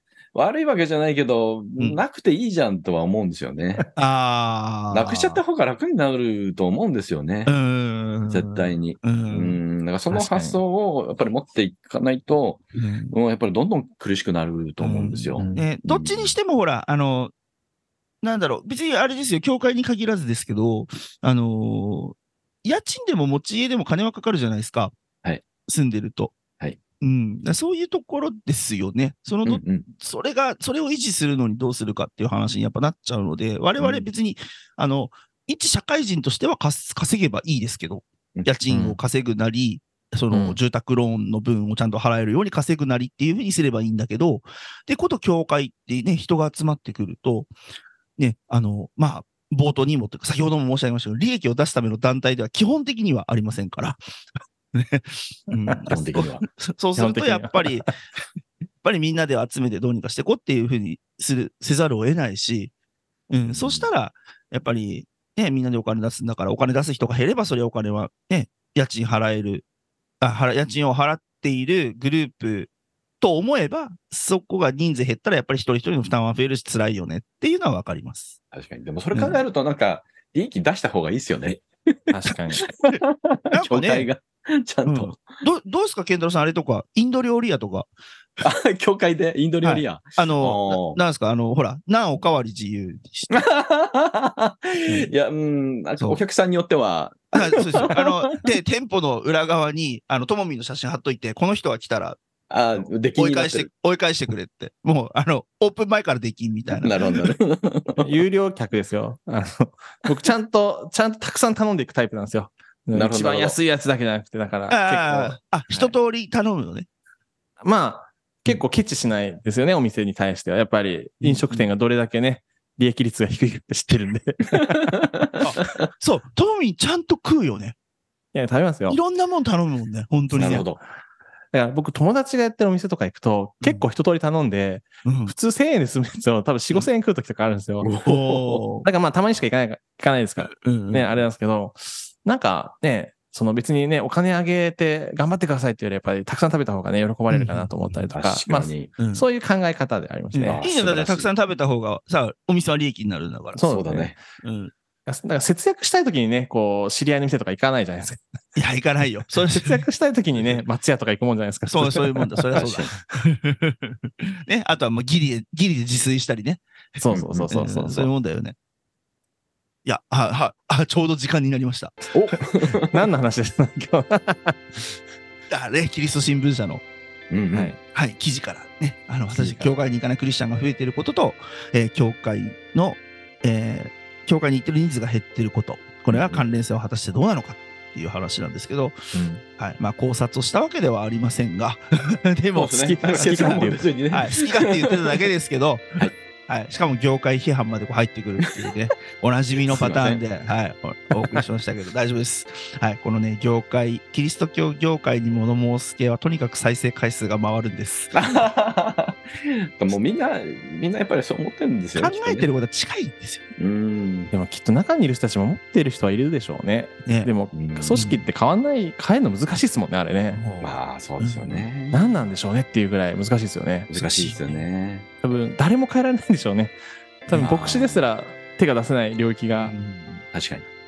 悪いわけじゃないけど、んなくていいじゃんとは思うんですよね。ああ。なくしちゃった方が楽になると思うんですよねう。ん。絶。対に。う。うんん。だからその確かに発想をやっぱり持っていかないと、うんうん、やっぱりどんどん苦しくなると思うんですよ。うんね、どっちにしてもほら、あの、なんだろう、別にあれですよ、教会に限らずですけど、あのー家賃でも持ち家でも金はかかるじゃないですか。はい住んでると。はいうん、だからそういうところですよね。そのうんど、うんそれが、それを維持するのにどうするかっていう話にやっぱなっちゃうので、我々別に、あの、一社会人としては稼稼げばいいですけどうん、家賃を稼ぐなり、そのうん住宅ローンの分をちゃんと払えるように稼ぐなりっていうふうにすればいいんだけど、で、こと教会ってね、人が集まってくると、ね、あの、まあ、冒頭にもというか、先ほども申し上げましたけど、利益を出すための団体では基本的にはありませんから。 ねうん基本的には。 そそうすると基本的にやはっぱり、やっぱりみんなで集めてどうにかしてこうっていうふうにするせざるを得ないし、うん、そしたら、やっぱり、ね、みんなでお金出すんだから、お金出す人が減れば、それはお金は、ね、家賃払える、あ、払家賃を払っているグループと思えば、そこが人数減ったら、やっぱり一人一人の負担は増えるし、辛いよねっていうのはわかります。確かに。でもそれ考えるとなんか、利益出した方がいいですよね。確かに。なんか教会ね、が。ちゃんと。どどうですか、健太郎さん、あれとか、インド料理屋とか、あ、教会で、インド料理屋。あの、あーななんですか、あの、ほら、ナンおかわり自由しいや、うん、あそうお客さんによっては、あそうですよ。あの、で、店舗の裏側に、あの、ともみんの写真貼っといて、この人が来たら、あ、出禁追いにな返っしててる。、追い返してくれって。もう、あの、オープン前からできんみたいな。なるほど、なるほど。有料客ですよ。あの、僕ちゃんと、ちゃんとたくさん頼んでいくタイプなんですよ。なるほど一番安いやつだけじゃなくて、だから、あ結あ、あ、一通り頼むのね。構、まあ、結構ケチしないですよね、お店に対しては。やっぱり飲食店がどれだけね、利益率が低いかって知ってるんで。い そう、ともみんちゃんと食うよね。や、食べますよい。ろんなもん頼むもんね、本当になるねほ。ど。だから僕、友達がやってるお店とか行くと、結構一通り頼んで、うん普通1000円で済むやつを多分4、5000円食う時とかあるんですよ。おーだからまあ、たまにしか行かないか、行かないですから。うんね、あれなんですけど、なんかね、その別にね、お金あげて頑張ってくださいっていうより、やっぱりたくさん食べた方がね、喜ばれるかなと思ったりとか、確まかあ、に。うんそういう考え方でありますうんね。いいじゃん、だってたくさん食べた方が、さ、お店は利益になるんだから。そうそうだね。うん。だから節約したい時にね、こう、知り合いの店とか行かないじゃないですか。いや、行かないよ。それ、節約したい時にね、松屋とか行くもんじゃないですか。そう、そういうもんだ。それはそう確だ。 ね、あとはもうギリで、ギリで自炊したりね。そうそうそうそうそんうそういうもんだよね。いや、は、は、あ、ちょうど時間になりました。お何の話でしたっけ今日。あね、キリスト新聞社の、うんうんはいはい、記事からね、あの、記私、事から教会に行かないクリスチャンが増えていることと、えー教会の、えー教会に行ってる人数が減ってること、これが関連性を果たしてどうなのかっていう話なんですけど、はい、まあ、考察をしたわけではありませんが、でも、 そうですね好き好き結論も別にね。はい、好きかって言ってただけですけど、はいはい。しかも業界批判までこう入ってくるってい うね、おなじみのパターンで、はいお、お送りしましたけど、大丈夫です。はい。このね、業界、キリスト教業界に物申す系は、とにかく再生回数が回るんです。考 もうみんな、みんなやっぱりそう思ってるんですよね。えてる。ることは近いんですようん。でもきっと中にいる人たちも持ってる人はいるでしょうね。ね。でも、うん組織って変わんない、変えるの難しいですもんね、あれね。もうまあ、そうですよね。何なんでしょうねっていうぐらい難しいですよね。難しいですよね。多分、誰も変えられないんでしょうね。多分、牧師ですら手が出せない領域が確かに。